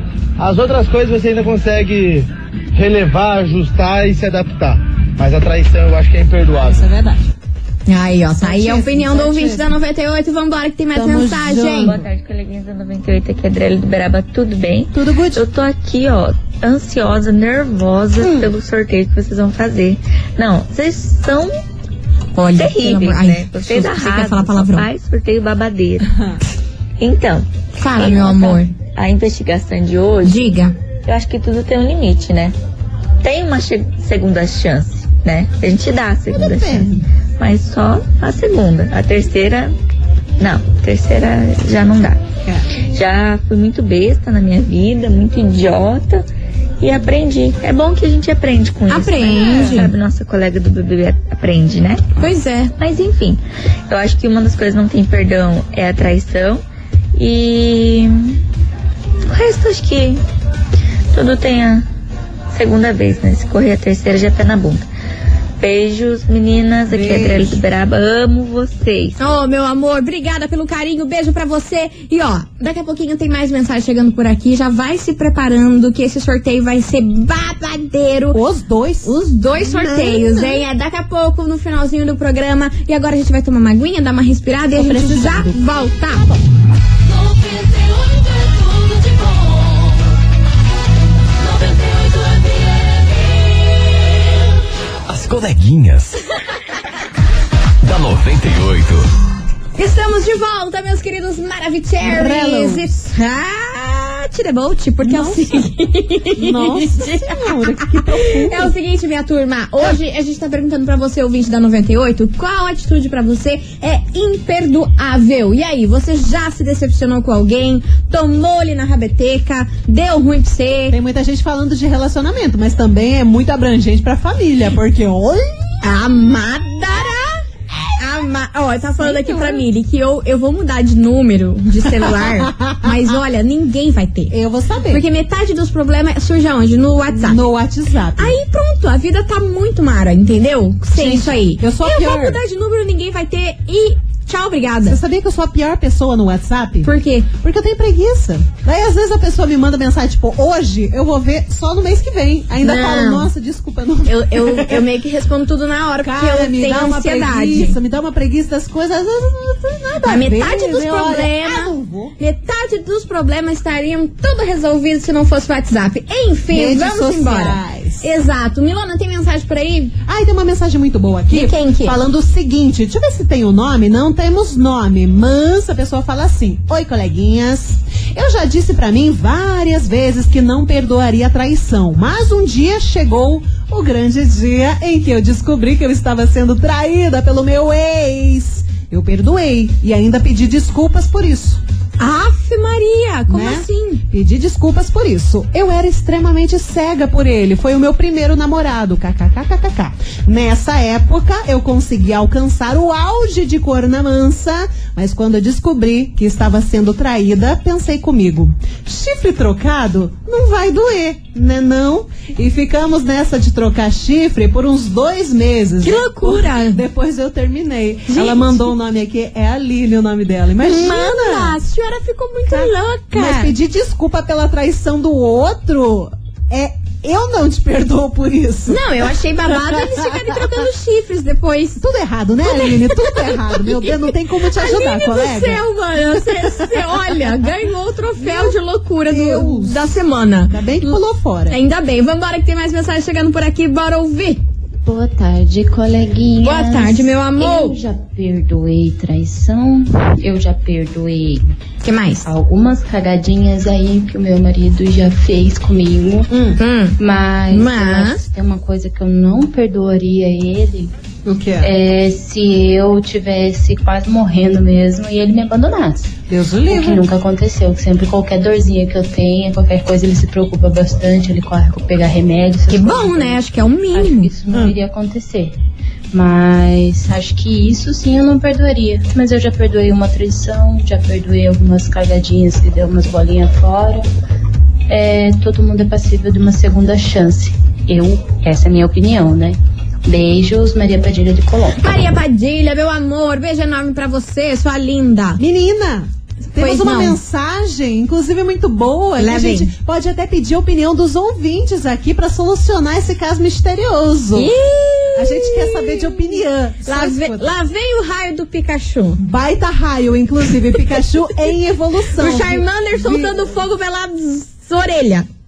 As outras coisas você ainda consegue relevar, ajustar e se adaptar. Mas a traição eu acho que é imperdoável. Isso é verdade. confusão. Aí, ó. Tá aí a Certíssimo, opinião do ouvinte certíssimo. da 98. Vambora que tem mais Tamo mensagem. junto. Boa tarde, coleguinhas da 98, aqui é a Adriele do Beraba, tudo bem? Tudo good? Eu tô aqui, ó, ansiosa, nervosa Hum. pelo sorteio que vocês vão fazer. Não, vocês são Olha, terríveis, pelo amor- né? Vocês você arrasam, quer falar só palavrão. faz sorteio babadeiro. então, Fala, em meu relação amor. à investigação de hoje, Diga. eu acho que tudo tem um limite, né? Tem uma che- segunda chance, né? A gente dá a segunda chance. Mas só a segunda. A terceira, não. A terceira já não dá. Já fui muito besta na minha vida, muito idiota. E aprendi. É bom que a gente aprende com isso. Aprende. Né? Sabe, nossa colega do BBB aprende, né? Pois é. Mas enfim, eu acho que uma das coisas que não tem perdão é a traição. E o resto acho que tudo tem a segunda vez, né? Se correr a terceira já tá na bunda. Beijos, meninas. Aqui é a Adriana do Beraba. Amo vocês. Ô, meu amor, obrigada pelo carinho. Beijo pra você. E ó, daqui a pouquinho tem mais mensagem chegando por aqui. Já vai se preparando que esse sorteio vai ser babadeiro. Os dois. Os dois sorteios, hein? É daqui a pouco, no finalzinho do programa. E agora a gente vai tomar uma aguinha, dar uma respirada e a gente já volta. As coleguinhas. da 98. Estamos de volta, meus queridos Hello. maravilhosos. Ah, Tirebolt, porque é o seguinte. Nossa senhora, que É o seguinte, minha turma. Hoje a gente tá perguntando pra você, ouvinte da 98, qual atitude pra você é imperdoável. E aí, você já se decepcionou com alguém? Tomou-lhe na rabeteca? Deu ruim pra você? Tem muita gente falando de relacionamento, mas também é muito abrangente pra família, porque olha. Amadara! Ama... Ó, tá falando aqui pra Miri que eu, eu vou mudar de número de celular, mas olha, ninguém vai ter. Eu vou saber. Porque metade dos problemas surge aonde? No WhatsApp. É. no WhatsApp. Aí pronto, a vida tá muito mara, entendeu? Sem Gente, isso aí. eu sou a eu vou pior. mudar de número, ninguém vai ter e tchau, Você obrigada. sabia que eu sou a pior pessoa no WhatsApp? Por quê? Porque eu tenho preguiça. Daí às vezes a pessoa me manda mensagem, tipo, hoje eu vou ver só no mês que vem. Ainda Não. falo, nossa, desculpa, não. Eu, eu, eu meio que respondo tudo na hora, porque Cara, eu me tenho dá uma ansiedade. preguiça, me dá uma preguiça das coisas. Às vezes não tem nada A ver, metade dos né? Olha, problemas. ah, não vou. Metade dos problemas estariam tudo resolvidos se não fosse o WhatsApp. Enfim, Redes vamos sociais. embora. Exato. Milona, tem mensagem por aí? Ai, tem uma mensagem muito boa aqui. De quem que é? Falando o seguinte, deixa eu ver se tem o nome. Não temos nome, mas a pessoa fala assim: Oi, coleguinhas. Eu já disse pra mim várias vezes que não perdoaria a traição, mas um dia chegou o grande dia em que eu descobri que eu estava sendo traída pelo meu ex. Eu perdoei e ainda pedi desculpas por isso. Aff, Maria, como né? assim? Pedi desculpas por isso. Eu era extremamente cega por ele. Foi o meu primeiro namorado. KKKKK. Nessa época, eu consegui alcançar o auge de corna mansa. Mas quando eu descobri que estava sendo traída, pensei comigo: chifre trocado não vai doer, né? Não? E ficamos nessa de trocar chifre por uns dois meses. Que loucura! Depois eu terminei. Gente. Ela mandou o nome aqui, é a Lili o nome dela. Imagina! Manda, Tá a senhora ficou muito louca. Mas pedir desculpa pela traição do outro é. Eu não te perdoo por isso. Não, eu achei babado eles ficarem trocando chifres depois. Tudo errado, né, Aline? Tudo errado. Meu Deus, não tem como te ajudar, Aline do colega. céu, mano. Você, olha, ganhou o troféu de loucura do- Deus. da semana. Ainda bem que pulou fora. Ainda bem, vambora que tem mais mensagem chegando por aqui, bora ouvir. Boa tarde, coleguinha. Boa tarde, meu amor. Eu já perdoei traição, eu já perdoei O que mais? algumas cagadinhas aí que o meu marido já fez comigo. Hum. Mas, Mas- eu acho que tem uma coisa que eu não perdoaria ele O que é? é se eu tivesse quase morrendo mesmo e ele me abandonasse. Deus o É O que Uhum. livre. nunca aconteceu. que Sempre qualquer dorzinha que eu tenha, qualquer coisa, ele se preocupa bastante, ele corre pra pegar remédio. essas Que coisas. bom, né? Acho que é o Acho que mínimo. isso não iria acontecer. Mas acho que isso sim eu não perdoaria. Mas eu já perdoei uma traição, já perdoei algumas cagadinhas que deu umas bolinhas fora. É, todo mundo é passível de uma segunda chance. Eu, essa é a minha opinião, né? Beijos, Maria Padilha de Colombo. Maria Padilha, meu amor, beijo enorme pra você, sua linda. Menina, temos Pois uma não. mensagem, inclusive muito boa. que a Levem. gente pode até pedir a opinião dos ouvintes aqui pra solucionar esse caso misterioso. Ih, A gente quer saber de opinião. Lá, Só ve- escuta. lá vem o raio do Pikachu. Baita raio, inclusive, Pikachu em evolução. O Charmander Vi- soltando fogo pelas orelhas.